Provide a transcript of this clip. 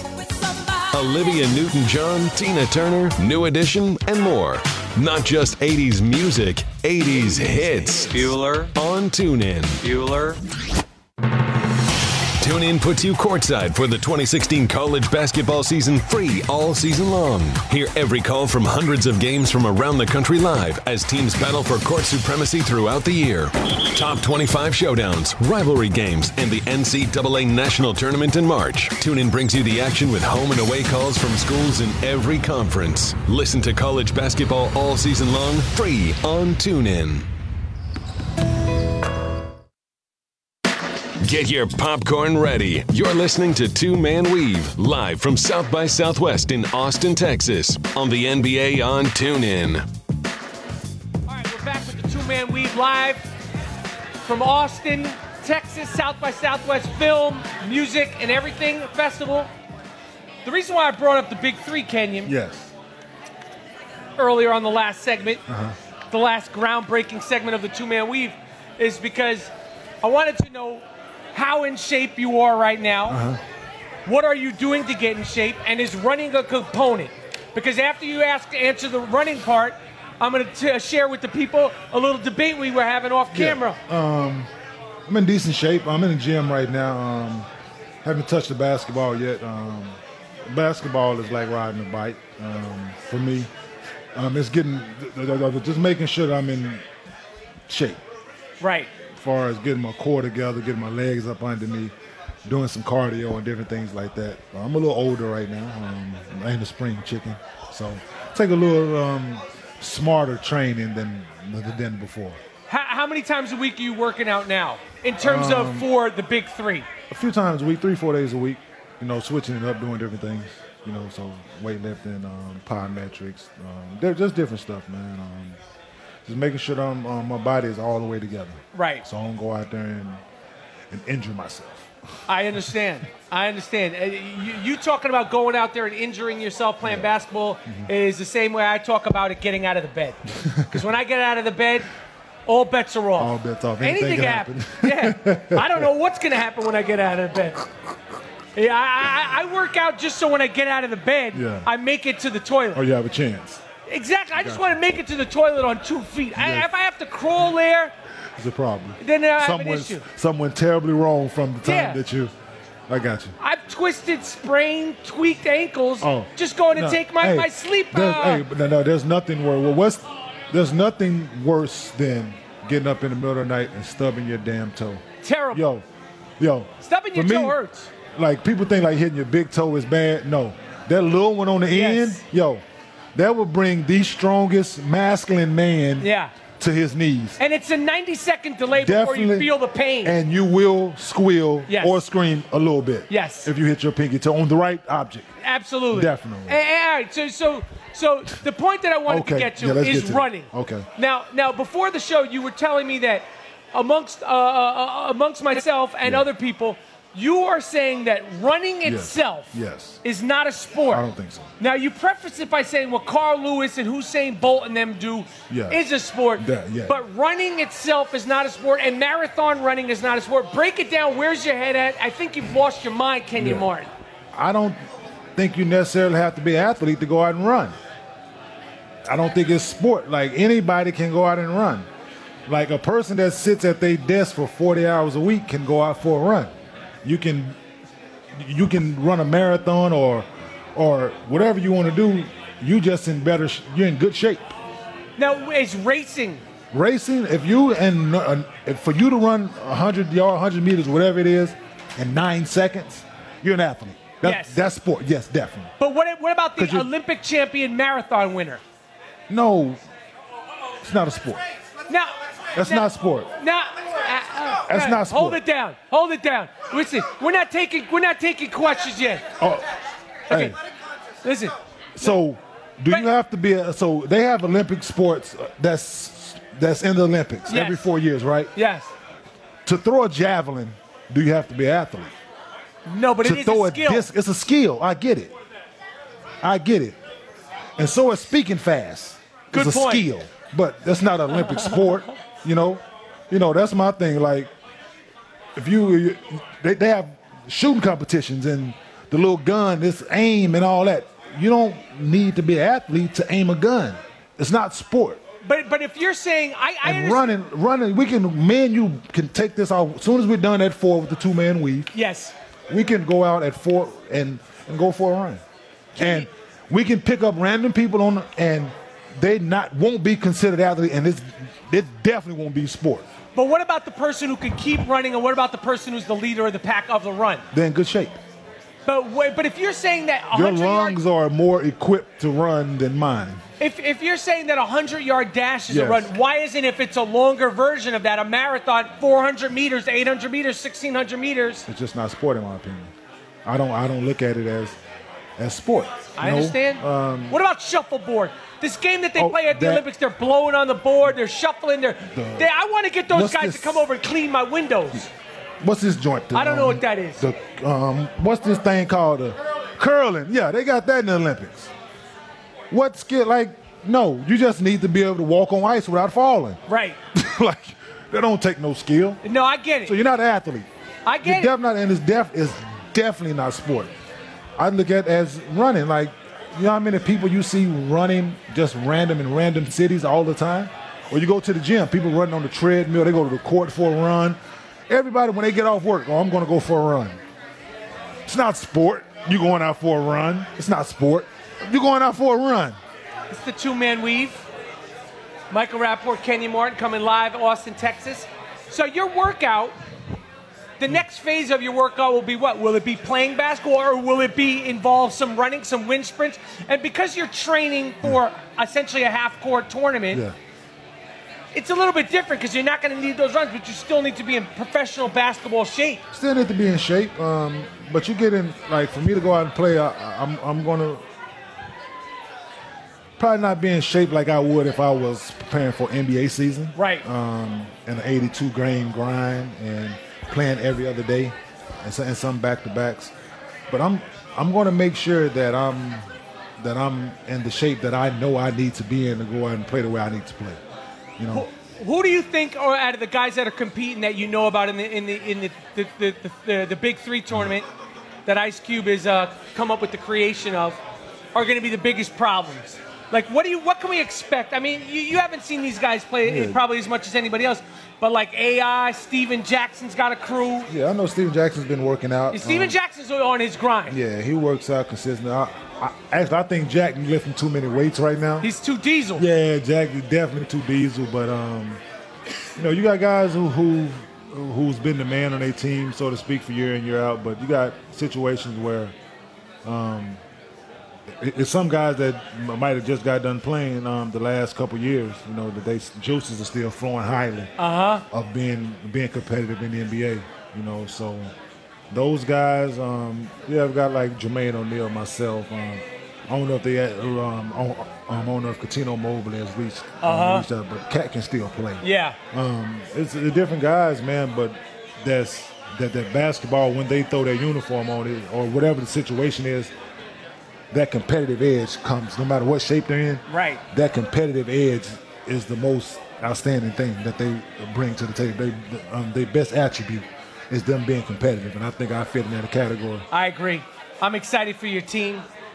Olivia Newton-John, Tina Turner, New Edition, and more. Not just 80s music, 80s hits. Bueller on TuneIn. Bueller. TuneIn puts you courtside for the 2016 college basketball season free all season long. Hear every call from hundreds of games from around the country live as teams battle for court supremacy throughout the year. Top 25 showdowns, rivalry games, and the NCAA national tournament in March. TuneIn brings you the action with home and away calls from schools in every conference. Listen to college basketball all season long free on TuneIn. Get your popcorn ready. You're listening to Two Man Weave, live from South by Southwest in Austin, Texas, on the NBA on TuneIn. Back with the Two Man Weave live from Austin, Texas, South by Southwest Film, Music, and Everything Festival. The reason why I brought up the Big Three Kenyon Yes. earlier on the last segment, Uh-huh. the last groundbreaking segment of the Two Man Weave, is because I wanted to know how in shape you are right now. Uh-huh. what are you doing to get in shape, and is running a component? Because after you ask to answer the running part, I'm going to share with the people a little debate we were having off camera. Um, I'm in decent shape. I'm in the gym right now. Um, haven't touched the basketball yet. Um, basketball is like riding a bike um, for me. Um, it's getting th- th- th- just making sure that I'm in shape. Right. As far as getting my core together, getting my legs up under me, doing some cardio and different things like that. I'm a little older right now. Um, I ain't a spring chicken, so take a little um, smarter training than than before. How, how many times a week are you working out now in terms of Um, for the big three? a few times a week, three, four days a week, you know, switching it up, doing different things, you know, so weightlifting, um, plyometrics, um, they're just different stuff, man. Um, just making sure that I'm, um, my body is all the way together. Right. So I don't go out there and, and injure myself. I understand. I understand. Uh, You, you talking about going out there and injuring yourself playing basketball Mm-hmm. is the same way I talk about it getting out of the bed. Because when I get out of the bed, all bets are off. All bets off. Anything, Anything, can can happen. yeah. I don't know what's going to happen when I get out of bed. Yeah, I, I, I work out just so when I get out of the bed, Yeah. I make it to the toilet. Or you have a chance. Exactly. I just Gotcha. want to make it to the toilet on two feet. I, Yes. if I have to crawl there, It's a problem. Then I have an Someone's- issue. Someone terribly wrong from the time Yeah. that you, I got you. I've twisted, sprained, tweaked ankles Oh, just going to no, take my, hey, my sleep. There's, uh, hey, but no, no, there's nothing worse. Well, what's there's nothing worse than getting up in the middle of the night and stubbing your damn toe. Terrible. Yo, yo. Stubbing your for me, toe hurts. Like people think like hitting your big toe is bad. No, that little one on the end, yo, that will bring the strongest masculine man Yeah. to his knees. And it's a 90 second delay before you Definitely. feel the pain. And you will squeal Yes. or scream a little bit. Yes. If you hit your pinky toe on the right object. Absolutely. Definitely. A- a- all right. So, so, so the point that I wanted okay. to get to yeah, let's is get to that. running. Okay. Now, now, before the show, you were telling me that amongst uh, uh, uh, amongst myself and other people, you are saying that running Yes. itself Yes. is not a sport. I don't think so. Now, you preface it by saying what Carl Lewis and Hussein Bolt and them do Yeah. is a sport, That- yeah. but running itself is not a sport, and marathon running is not a sport. Break it down. Where's your head at? I think you've lost your mind, Kenya Yeah. Martin. I don't think you necessarily have to be an athlete to go out and run. I don't think it's sport. Like anybody can go out and run. Like a person that sits at their desk for 40 hours a week can go out for a run. You can you can run a marathon or or whatever you want to do. You just in better sh- you're in good shape. Now, is racing Racing, if you and uh, if for you to run 100 yard, 100 meters, whatever it is, in 9 seconds, you're an athlete. That, Yes. That's sport. Yes, definitely. But what, what about the Could you- Olympic champion marathon winner? No, it's not a sport. Now, That's now- not sport. Now, uh, uh, That's uh, not sport. Hold it down. Hold it down. Listen, we're not taking we're not taking questions yet. Oh, Okay. hey. Listen, So, do you have to be a? So they have Olympic sports uh, that's that's in the Olympics Yes. every four years, right? Yes. To throw a javelin, do you have to be an athlete? No, but to it is throw a skill. disc, it's a skill. I get it. I get it. And so is speaking fast. Good it's a point. skill, but that's not an Olympic sport. You know, you know that's my thing. Like, if you, you- they, they have shooting competitions and the little gun, this aim and all that. You don't need to be an athlete to aim a gun. It's not sport. but but if you're saying I, I And understand. running, running, we can, me and you can take this out. As soon as we're done at four with the two man weave, Yes. we can go out at four and, and go for a run. And we can pick up random people on and they not won't be considered athlete and it's it definitely won't be sport. But what about the person who can keep running, and what about the person who's the leader of the pack of the run? They're in good shape. But wait, but if you're saying that Your 100 yard, lungs are more equipped to run than mine. if, if you're saying that a 100 yard dash is a Yes. run, why isn't if it's a longer version of that a marathon, 400 meters, 800 meters, 1600 meters? It's just not sport in my opinion. I don't I don't look at it as as sport. I No, understand. Um, Oh, what about shuffleboard? This game that they play at the that- Olympics, they're blowing on the board, they're shuffling, they're. The- they, I want to get those what's guys to this- come over and clean my windows. what's this joint? I don't know what that is. The, um, what's this thing called? Uh, curling. Yeah, they got that in the Olympics. What skill? Like, no, you just need to be able to walk on ice without falling. Right. like, that don't take no skill. No, I get it. So you're not an athlete. I get You're def- not, and it's def is definitely not sport. I look at it as running. Like, you know how many people you see running just random in random cities all the time? Or you go to the gym, people running on the treadmill, they go to the court for a run. Everybody, when they get off work, oh, I'm going to go for a run. It's not sport. You going out for a run. It's not sport. You going out for a run. It's the two man weave. Michael Rapport, Kenny Martin coming live, Austin, Texas. So your workout, the next phase of your workout will be what? Will it be playing basketball or will it be involve some running, some wind sprints? And because you're training for essentially a half court tournament, Yeah. it's a little bit different because you're not going to need those runs, but you still need to be in professional basketball shape. Still need to be in shape, um, but you get in, like, for me to go out and play, I, I- I'm, I'm going to probably not be in shape like I would if I was preparing for NBA season. Right. Um, and an 82 game grind and playing every other day and, so, and some back to backs. But I'm I'm going to make sure that I'm that I'm in the shape that I know I need to be in to go out and play the way I need to play. You know. Who do you think are out of the guys that are competing that you know about in the in the in the the, the, the, the, the Big Three tournament that Ice Cube has uh, come up with the creation of are going to be the biggest problems? Like, what do you what can we expect? I mean, you, you haven't seen these guys play Yeah. probably as much as anybody else, but like AI, Steven Jackson's got a crew. Yeah, I know Steven Jackson's been working out. Um, Steven Jackson's on his grind. Yeah, he works out consistently. I, I, actually, I think Jack lifting too many weights right now. He's too diesel. Yeah, Jack is definitely too diesel. But um, you know, you got guys who who who's been the man on their team, so to speak, for year in year out. But you got situations where um, it- it's some guys that m- might have just got done playing um, the last couple years. You know, that they juices are still flowing highly Uh huh. of being being competitive in the NBA. You know, so those guys, um, yeah, I've got like Jermaine O'Neal, myself. Um, I don't know if they, at, or, um, I don't- I don't know if Catino Mobley has reached, uh Uh-huh. reached out, but Cat can still play. Yeah. Um, it's the different guys, man, but that's that that basketball when they throw their uniform on it or whatever the situation is, that competitive edge comes no matter what shape they're in. Right. That competitive edge is the most outstanding thing that they bring to the table. They um, their best attribute is them being competitive, and I think I fit in that category. I agree. I'm excited for your team.